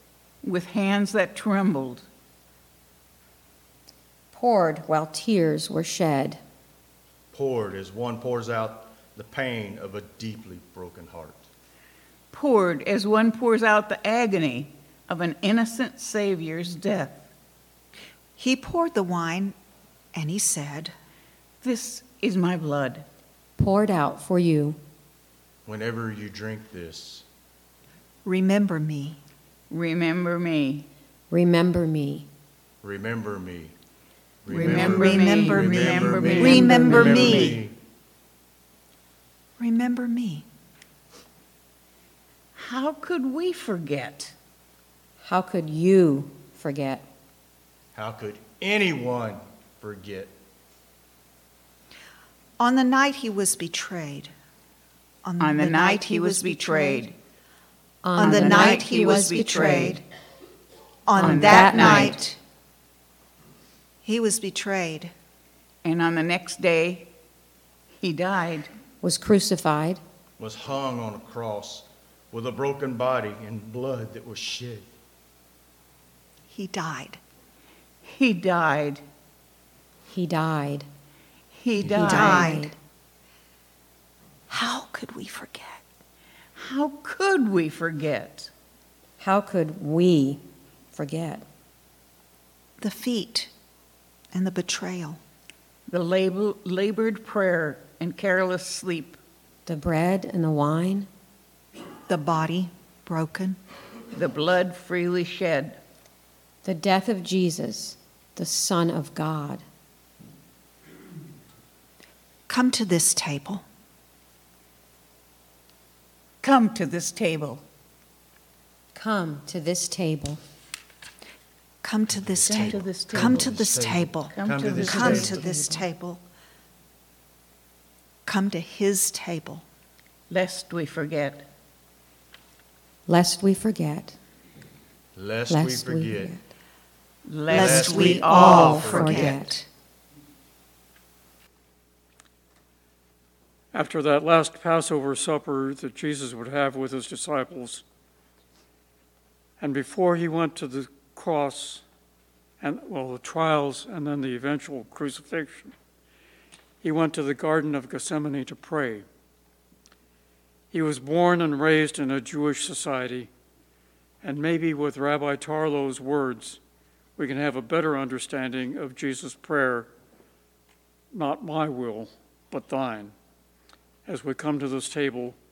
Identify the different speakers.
Speaker 1: with hands that trembled,
Speaker 2: Poured while tears were shed.
Speaker 3: Poured as one pours out the pain of a deeply broken heart.
Speaker 1: poured as one pours out the agony of an innocent Savior's death.
Speaker 4: he poured the wine, and he said,
Speaker 1: This is my blood.
Speaker 2: Poured out for you.
Speaker 3: Whenever you drink this,
Speaker 4: Remember me.
Speaker 1: Remember me.
Speaker 2: Remember me.
Speaker 3: remember me.
Speaker 1: Remember me.
Speaker 4: Remember me.
Speaker 1: Remember me.
Speaker 4: Remember me. Remember me.
Speaker 1: How could we forget?
Speaker 2: How could you forget?
Speaker 3: How could anyone forget?
Speaker 4: On the night he was betrayed,
Speaker 1: on the night he was betrayed.
Speaker 4: On the night he was betrayed. On that night, he was betrayed,
Speaker 1: And on the next day, he died.
Speaker 2: was crucified,
Speaker 3: was hung on a cross with a broken body and blood that was shed.
Speaker 4: he died.
Speaker 1: He died.
Speaker 2: he died.
Speaker 1: He died.
Speaker 4: died. How could we forget?
Speaker 1: How could we forget?
Speaker 2: How could we forget?
Speaker 4: the feet and the betrayal,
Speaker 1: The labor, labored prayer and careless sleep,
Speaker 2: The bread and the wine,
Speaker 4: the body broken,
Speaker 1: the blood freely shed,
Speaker 2: the death of Jesus, the Son of God.
Speaker 4: come to this table.
Speaker 1: come to this table.
Speaker 2: Come to this table.
Speaker 4: Come to this
Speaker 1: Come to
Speaker 4: table.
Speaker 1: this
Speaker 4: Come
Speaker 1: table.
Speaker 4: to this table.
Speaker 1: Come, to, this
Speaker 4: Come
Speaker 1: table.
Speaker 4: to this table. Come to his table.
Speaker 1: Lest we forget.
Speaker 2: Lest we forget.
Speaker 3: Lest,
Speaker 2: Lest
Speaker 3: we
Speaker 2: we
Speaker 3: forget.
Speaker 2: forget.
Speaker 4: Lest we all forget.
Speaker 2: forget.
Speaker 5: After that last Passover supper that Jesus would have with his disciples, and before he went to the cross and, well, the trials and then the eventual crucifixion, he went to the Garden of Gethsemane to pray. He was born and raised in a Jewish society, and maybe with Rabbi Tarlow's words, we can have a better understanding of Jesus' prayer, not my will, but thine as we come to this table